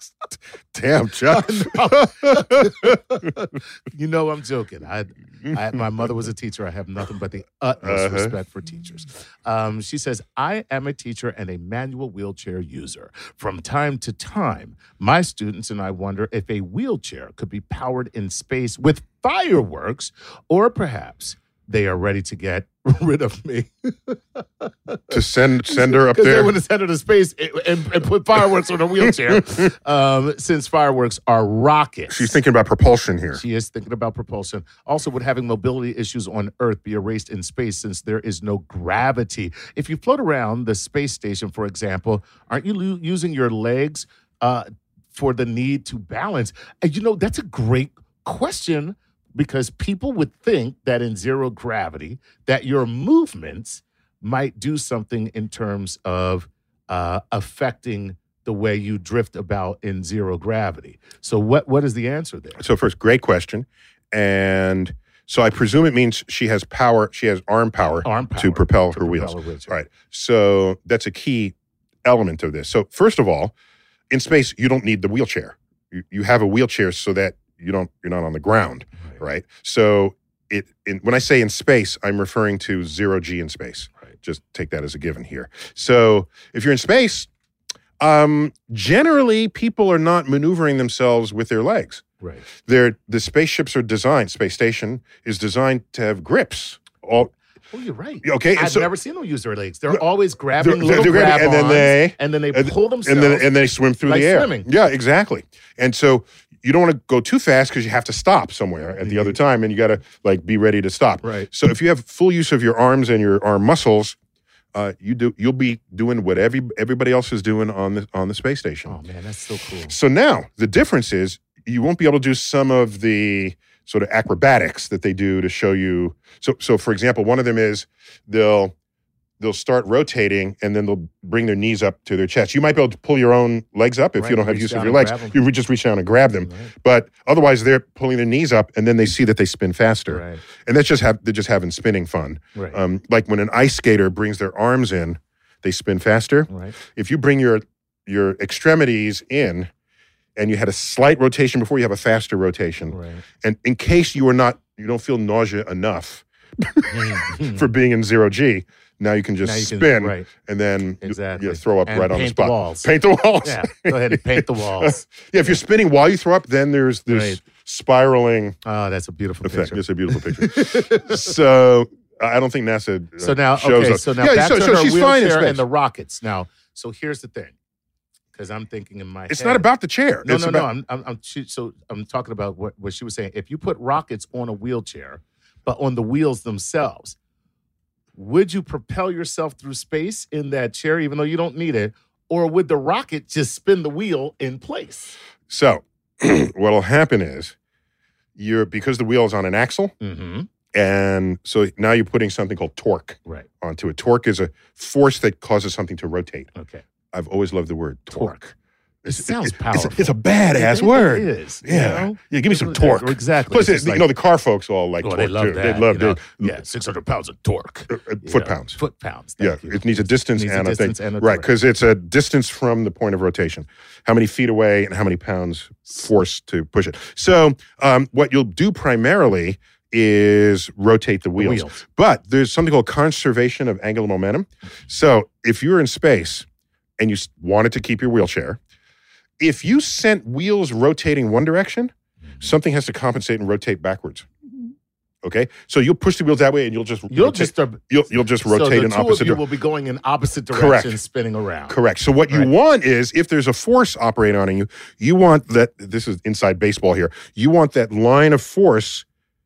Damn, Chuck. you know, I'm joking. I, I, my mother was a teacher. I have nothing but the utmost Uh-huh. respect for teachers. Um, she says, I am a teacher and a manual wheelchair user. From time to time, my students and I wonder if a wheelchair could be powered in space with fireworks, or perhaps they are ready to get rid of me. to send send her up Because they there. would have sent her to space and, and- and put fireworks on a wheelchair, um, since fireworks are rockets. She's thinking about propulsion here. She is thinking about propulsion. Also, would having mobility issues on Earth be erased in space since there is no gravity? If you float around the space station, for example, aren't you lo- using your legs uh, for the need to balance? And you know, that's a great question because people would think that in zero gravity, that your movements might do something in terms of uh, affecting the way you drift about in zero gravity. So what what is the answer there? So first, great question, and so I presume it means she has power. She has arm power. arm power to propel her wheels. wheelchair. All right. So that's a key element of this. So first of all, in space, you don't need the wheelchair. You, you have a wheelchair so that you don't you're not on the ground, Right. right? So it in, when I say in space, I'm referring to zero g in space. Right. Just take that as a given here. So if you're in space, um, generally people are not maneuvering themselves with their legs. Right. They're, the spaceships are designed. Space station is designed to have grips. All Oh, you're right. okay. and I've so- never seen them use their legs. They're always grabbing they're- little they're grab grabbing- and then ons, they- and then they and- pull themselves. and then and they swim through Like the air. swimming. Yeah, exactly. And so you don't want to go too fast because you have to stop somewhere at the Mm-hmm. other time and you got to like be ready to stop Right. so if you have full use of your arms and your arm muscles uh, you do you'll be doing what every, everybody else is doing on the on the space station Oh man, that's so cool. so now the difference is you won't be able to do some of the sort of acrobatics that they do to show you. So, so for example, one of them is they'll they'll start rotating and then they'll bring their knees up to their chest. You might be able to pull your own legs up if Right, you don't have reach use of down your and legs. grab 'em. You would just reach down and grab them. But otherwise, they're pulling their knees up and then they see that they spin faster, Right. and that's just have they're just having spinning fun. Right. Um, like when an ice skater brings their arms in, they spin faster right. if you bring your your extremities in and you had a slight rotation before you have a faster rotation Right. and in case you are not you don't feel nausea enough for being in zero g now you can just Mm. Now you can- spin right. and then you- Exactly. you throw up And right on the paint the spot walls. paint the walls Yeah. Go ahead and paint the walls. Yeah, if you're spinning while you throw up then there's this Right. spiraling Oh, that's a beautiful effect picture. it's a beautiful picture so i don't think nasa uh, So now, shows okay, us- so now yeah, back so, to so her she's fine in wheelchair space. and the rockets. Now, so here's the thing, because I'm thinking in my it's head- not about the chair No, it's no, about, no. I'm, I'm, I'm she, so I'm talking about what, what she was saying. If you put rockets on a wheelchair, but on the wheels themselves, would you propel yourself through space in that chair, even though you don't need it, or would the rocket just spin the wheel in place? So, what'll happen is you're because the wheel is on an axle, Mm-hmm. and so now you're putting something called torque Right. onto it. Torque is a force that causes something to rotate. Okay. I've always loved the word torque. Torque. It sounds It's, powerful. it's a badass It word. is, you Yeah. know? Yeah, give me some torque. Exactly. Plus, It's it, just you like- know, the car folks all like Oh, torque they love too. that. They love you know? it. Yeah, 600 pounds of torque. Uh, uh, you foot know? pounds. Foot pounds. yeah, Thank you. it needs a distance Needs a and a thing. distance and a right, torque. because it's a distance from the point of rotation. How many feet away and how many pounds force to push it. So, um, what you'll do primarily is rotate the wheels. wheels. But there's something called conservation of angular momentum. So, if you're in space and you s- wanted to keep your wheelchair, if you sent wheels rotating one direction, Mm-hmm. something has to compensate and rotate backwards. Okay, so you'll push the wheels that way, and you'll just You'll rotate- just start you'll you'll just so the rotate in two opposite of you direction. will be going in opposite Correct. directions, spinning around. Correct. So what you Right. want is if there's a force operating on you, you want that this is inside baseball here. You want that line of force